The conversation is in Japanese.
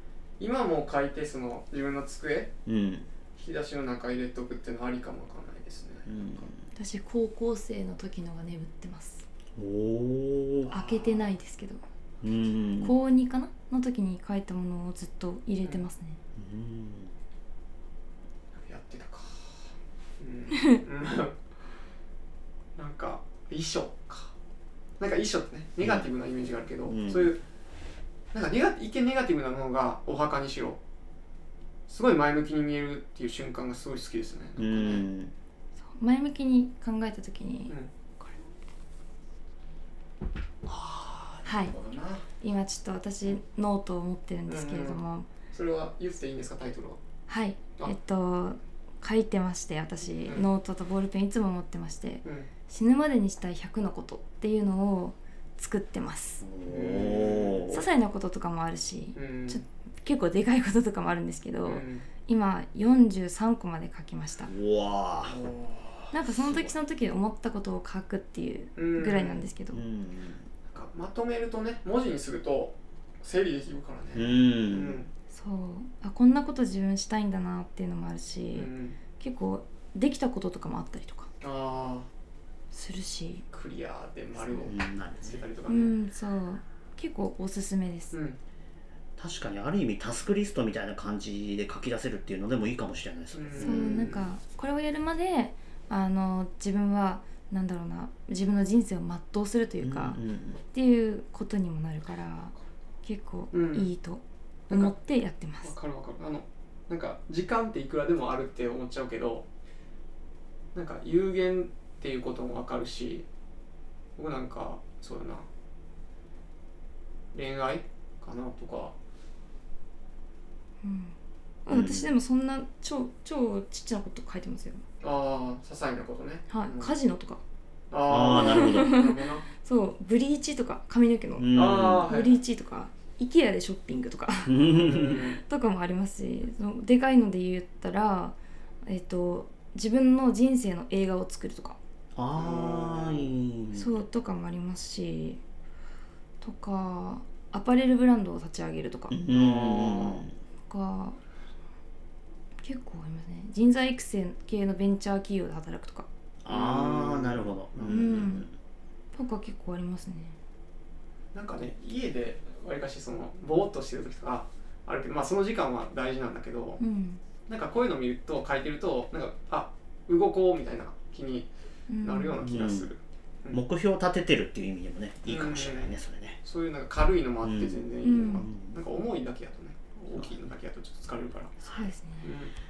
今もう書いてその自分の机うん引き出しの中入れとくっていうのありかもわかんないですね、うん私高校生の時のが眠ってますおー開けてないですけどうん高2かなの時に書いたものをずっと入れてますねうんやってたかうんうんなんか衣装かなんか衣装ってねネガティブなイメージがあるけど、うんそういうなんかネガ一見ネガティブなものがお墓にしろすごい前向きに見えるっていう瞬間がすごい好きですねうなんかねんそう前向きに考えた時に、うんこれはいなるほどな今ちょっと私ノートを持ってるんですけれども、それは言っていいんですかタイトルははいあえっと書いてまして私、うんノートとボールペンいつも持ってましてうん死ぬまでにしたい100のことっていうのを作ってますお些ー細なこととかもあるしうんちょっ結構でかいこととかもあるんですけど、うん今43個まで書きましたうわおーなんかその時その時で思ったことを書くっていうーぐらいなんですすけど、うなんかまとめるとね文字にすると整理できるからんうねんそうあこんなこと自分したいんだなっていうのもあるうし、ん結構できたこととかもあったりとかああするしクリアで丸をうんなんでつすけねたりとかうね、んそう結構おすすめです、うん確かにある意味タスクリストみたいな感じで書き出せるっていうのでもいいかもしれないですね、そうなんかこれをやるまであの自分はなんだろうな自分の人生を全うするというか、うっんていうことにもなるから結構いいと思ってやってまわす、かるわかるあのなんか時間っていくらでもあるって思っちゃうけどなんか有限っていうこともわかるし僕なんかそうだな恋愛かなとかうんうん私でもそんな超超ちっちゃなこと書いてますよああ些細なことねはい、うんカジノとかああなるほどな るほどなそうブリーチとか髪の毛のうんうんあブリーチとか IKEA でショッピングとかううんんとかもありますしそのでかいので言ったらえっ、と自分の人生の映画を作るとか、あーいいそうとかもありますしとかアパレルブランドを立ち上げるとか、うんとうんか結構ありますね人材育成系のベンチャー企業で働くとかああなるほどうんうんとか結構ありますねなんかね家でわりかしそのぼーっとしてる時とかあるけどまあその時間は大事なんだけど、うん、なんかこういうの見ると書いてるとなんかあ動こうみたいな気にうん、なるような気がする、目標を立ててるっていう意味でもねいいかもしれないねそれねそういうなんか軽いのもあって全然いいのが、うんなんか重いだけやとね大きいのだけやとちょっと疲れるから、そうですね